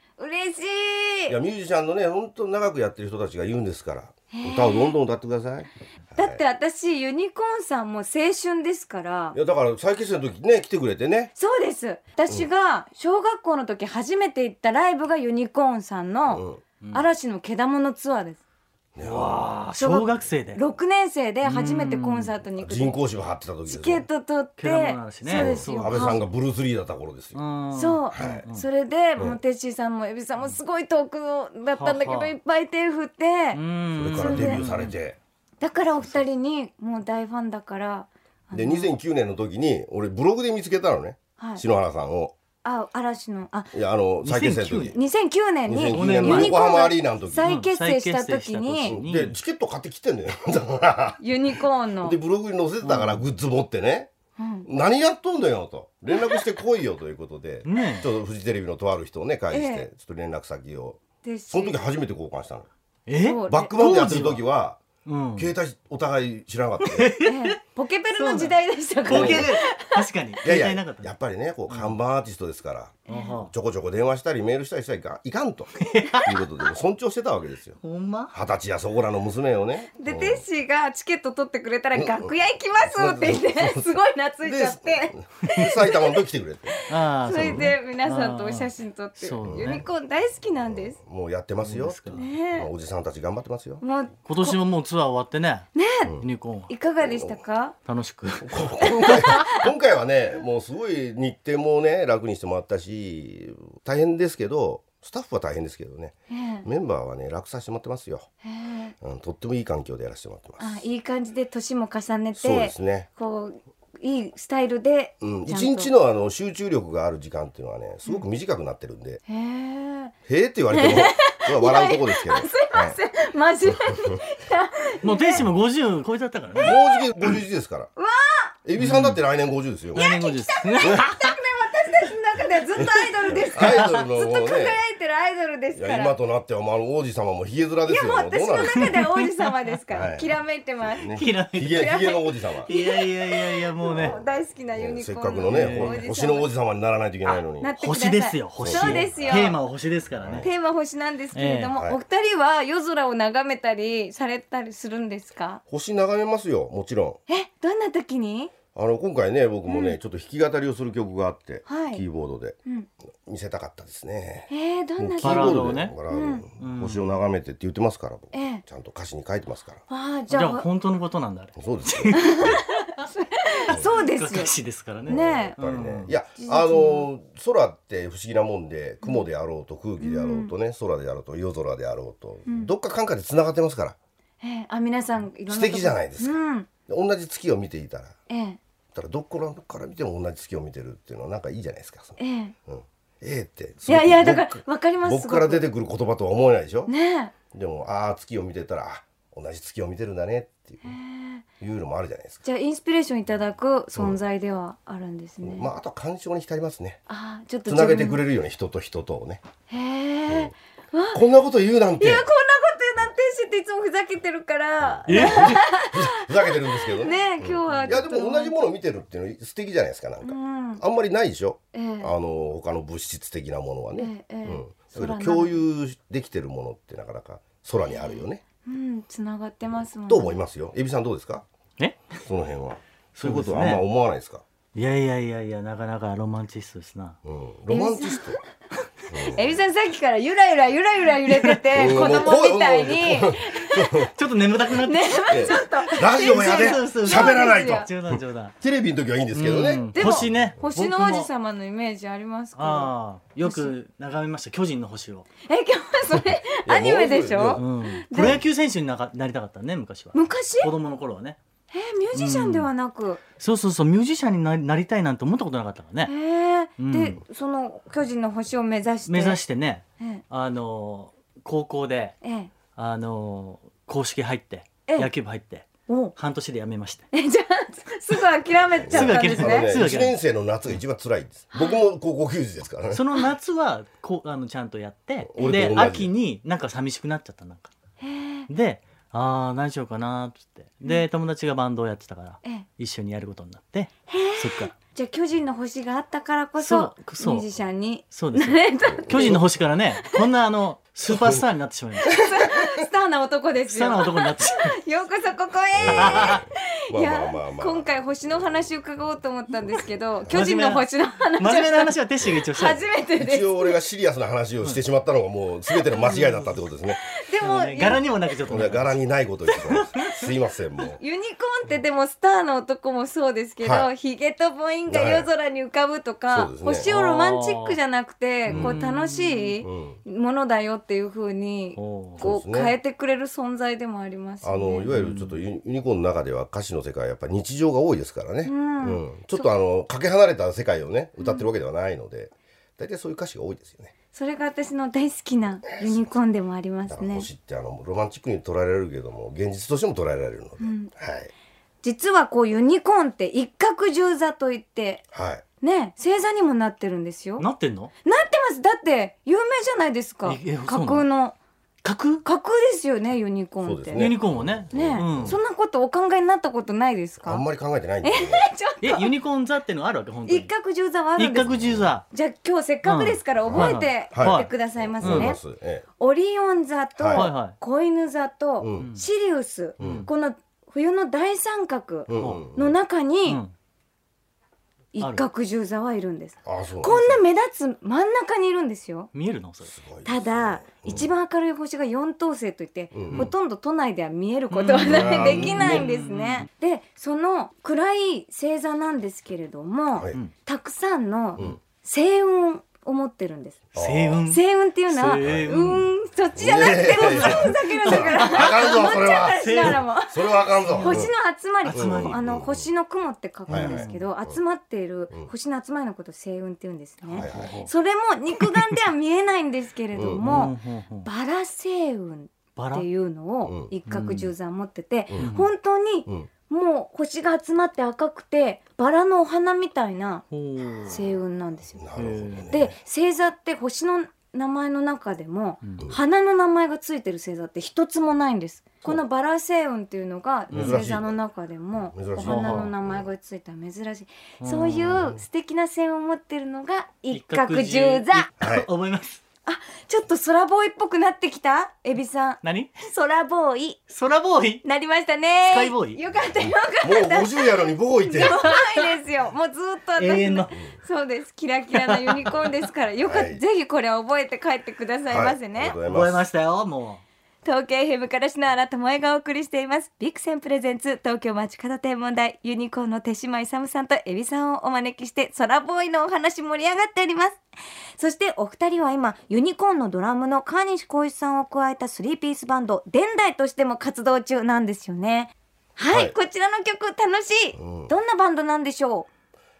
嬉しいいやミュージシャンのね本当長くやってる人たちが言うんですから歌をどんどん歌ってくださいだって私ユニコーンさんも青春ですからいやだから再結成の時ね来てくれてねそうです私が小学校の時初めて行ったライブがユニコーンさんの嵐のけだものツアーですあ小学生で6年生で初めてコンサートに行く人工芝張ってた時ですチよケット取ってけだもの嵐ねそうです安よ倍さんがブルース・リーだった頃ですよ、うんそう、それで、もうテッシーさんもエビさんもすごい遠くだったんだけど、ははいっぱい手振って、うんそれからデビューされてだからお二人にもう大ファンだから、で2009年の時に俺ブログで見つけたのね、はい、篠原さんをあ嵐のあいやあの再結成の時2009年に2009年ユニコ横浜アリーーンナのが時再結成した時うにんでチケット買ってきてんだよだかユニコーンらのでブログに載せてたから、グッズ持ってね、何やっとんだよと連絡してこいよということで、ねちょっとフジテレビのとある人をね会議して、えちょっと連絡先をでその時初めて交換したのえそうバックバンドやってる時はうん携帯お互い知らなかっ たよええポケベルの時代でしたから光景確かにいやい携や帯なかったやねっぱりねこう看板アーティストですから、うんちょこちょこ電話したりメールしたりしたらいかいかんということで尊重してたわけですよほんま二十歳やそこらの娘をねでうんテッシーがチケット取ってくれたら楽屋行きますって言ってすごい懐いちゃってで埼玉の時来てくれてああそれで皆さんとお写真撮ってそうねユニコーン大好きなんですもうやってますよそうですかねえもうおじさんたち頑張ってますよもう今年ももうツアー終わってね。ね。ユニコーンいかがでしたか楽しく。こ今回今回はねもうすごい日程もね楽にしてもらったし大変ですけどスタッフは大変ですけどねええメンバーはね楽させてもらってますよ、ええうん、とってもいい環境でやらせてもらってますあいい感じで年も重ねそうてですねこういいスタイルで、うん、ちゃん一と日のあの集中力がある時間っていうのはねすごく短くなってるんで、へえへえって言われてもそれは笑うとこですけどあすいません、真面目に もう天使も50超えちゃったからねはい、もうじき51ですからエビさんだって来年50ですよ、来年50です私たちの中ではずっとアイドルですかアイらドルのずっともう輝ねいてるアイドルですいからや今となってはまあ王子様もヒゲ面でいやすもうよ私の中では王子様ですから、 はいきらめいてます、ねひ らめいヒてゲヒゲの王子様いやいやいやいやもうねもう大好きなユニコせっーかンくのえねー星の王子様にならないといけないのになってくださ星いですよ星そうですよテーマは星ですからねテーマ星なんですけれども、ええはいお二人は夜空を眺めたりされたりするんですか星眺めますよもちろんえどんな時にあの今回ね僕もね、ちょっと弾き語りをする曲があって、はいキーボードでうん見せたかったですね。えー、どんもうなキ時ーバラーボにードドをねでバラードうん星を眺めてって言ってますから、僕ええちゃんと歌詞に書いてますから。あーじじゃゃああ本当のことなんだあれそうです よ。やっそうです歌よ詞ですからねねえぱりね、うんいやあの空って不思議なもんで雲であろうと空気であろうとね、空であろうと夜空であろうと、どっか感化でつながってますからええあ皆さんいろんなとこ素敵じゃないですかうん同じ月を見ていたらええたらどこから見ても同じ月を見てるっていうのはなんかいいじゃないですか。そのええうん、ええっていやいやすごだくからわかります僕からすご出てくる言葉とは思えないでしょく。ねでもああ月を見てたらあ同じ月を見てるんだねっていう,、いうのもあるじゃないですか。じゃあインスピレーションいただく存在ではあるんですね、まああとは感傷に浸りますね。あーちょっとつなげて自く分れるよね人と人とをね。へえこんなこと言うなんいてやこんなこと言うなんてしっていつもふざけてるからねえふざけてるんですけど。え今日はいちょやっでとも同じものを見てるっていうの素敵じゃないですかなんか。うんあんまりないでしょ。ええあの他の物質的なものはね。ええええうん。空なだけどの共有できてるものってなかなか空にあるよね。うん繋がってますもんと思いますよ。エビさんどうですか？えその辺は。そういうそうこですとはあねんま思わないですか。いやいやいやいやなかなかロマンチストですなうん。ロマンチスト。エビさんさっきからゆらゆらゆらゆら揺れててうん子供みたいにもうちょっと眠たくなってねきええちょっとラジオやでそうそうそう喋らないそとうで。た冗談冗談テレビの時はいいんですけどうんね。でも星ね星の僕王も子様のイメージありますかああよく眺めました巨人の星を、え今日はそれいやアニメでしもょううん、プロ野球選手になかなりたかったね昔は昔子供の頃はねえミュージシャンではなくそうそうそうミュージシャンになりなりたいなんて思ったことなかったからえねえうんでその巨人の星を目指して目指してねえあのー高校でえええあのー公式入ってええ野球部入ってお半年で辞めましたえじゃあすぐ諦めちゃったんですあのねねすぐ一年生の夏が一番辛いです。僕も高校球児ですからね。 その夏はこうあのちゃんとやって俺と同でじ秋になんか寂しくなっちゃったなんかへえでああ何しようかなーっつってで友達がバンドをやってたからええ一緒にやることになってそっからじゃあ巨人の星があったからこそそうそうミュージシャンにそうですよ巨人の星からねこんなあのスーパースターになってしまい ましたスターな男ですスターなよ。男になってしまいましようこそここええへ。 いまあまあまあやまあ。今回星の話伺おうと思ったんですけ ど、巨人の星のた真面話目な話はテッシーが一応したんで初すめてで一応俺がシリアスな話をしてしまったのがもう全ての間違いだったってことですね。す。ででももね柄にもなくちょっと俺は柄にないことを言ってます。すいませんもう。ユニコーンってでもスターの男もそうですけはど、ヒゲと母音が夜空に浮かぶとはいかそうです、ね星をロマンチックじゃなくて、こううん楽しいうん。ものだよっていう風に。おーこそううですね変えてくれる存在でもありますあよのねい。わゆるちょっとユユニコーンの中では歌詞の世界はやっぱり日常が多いですからね、んうんちょっとあのかけ離れた世界をね歌ってるわけではないので、大体そういう歌詞が多いですよねそれが私の大好きなユニコーンでもありまだすからね。星ってあのロマンチックに捉えられるけども現実としても捉えられるので、はい実はこうユニコーンって一角十座といってはいね星座にもなってるんですよななってんのってますだって有名じゃないですかええそうな架空のの架空架空ですよねユニコーンってそうですユニコーンはねねうんそんなことお考えになったことないですあかんまり考えてないんですよね、 ちょっえユニコーン座っていうのあるわけ本と当に一角十座はある一んです角十座じゃあ今日せっかくですからうん覚えてはいやってくださいます思いねます、ええオリオン座とはいはいはい子犬座うとんシリウスうんこの冬の大三角うんうんの中うにん一角十座はいるんですあそうこんな目立つ真ん中にいるんですよ見えるのそれすごいですねただ、うん一番明るい星が4等星といって、うんほとんど都内では見えることはない、うんできないんですね。でその暗い星座なんですけれども、はいうんたくさんうのん星雲思ってるんです。星雲星雲っていうのは、う星雲ーん、そっちじゃなくて、ねえもう星雲だけなんだ から。あかん ぞそれは思っちゃったしながらも。それはあかんぞ星の集まり、集まりあの星の雲って書くんですけど、はいはい集まっているうん星の集まりのことを星雲って言うんですね、はいはいそれも肉眼では見えないんですけれどうんも、うんうんバラ星雲バっラていうのうんを一角十三持ってて、うん本当にうんもう星が集まって赤くてバラのお花みたいなほう星雲なんですよ。なるほどねで星座って星の名前の中でも、うん花の名前がついてる星座って一つもないんですこのバラ星雲っていうのが珍しい星座の中でも珍しいお花の名前がついた珍しいうんそういう素敵な星を持ってるのが一角十一角座はい覚えますちょっと空ボーイっぽくなってきたエビさん 何空ボーイ空ボーイなりましたねスカイボーイよかったよもう50やのにボーイってかった いですよもうずっと私永遠のそうですキラキラなユニコーンですからよかった、はいぜひこれは覚えて帰ってくださいませね、はいありがとうご覚ざえいまますしたよも東京 FM から篠原智恵がお送りしていますビクセンプレゼンツ東京街角天文台ユニコーンの手島勇さんとエビさんをお招きして空ボーイのお話盛り上がっておりますそしてお二人は今ユニコーンのドラムの川西浩一さんを加えたスリーピースバンド伝代としても活動中なんですよねはい、はいこちらの曲楽しい、うんどんなバンドなんでしょ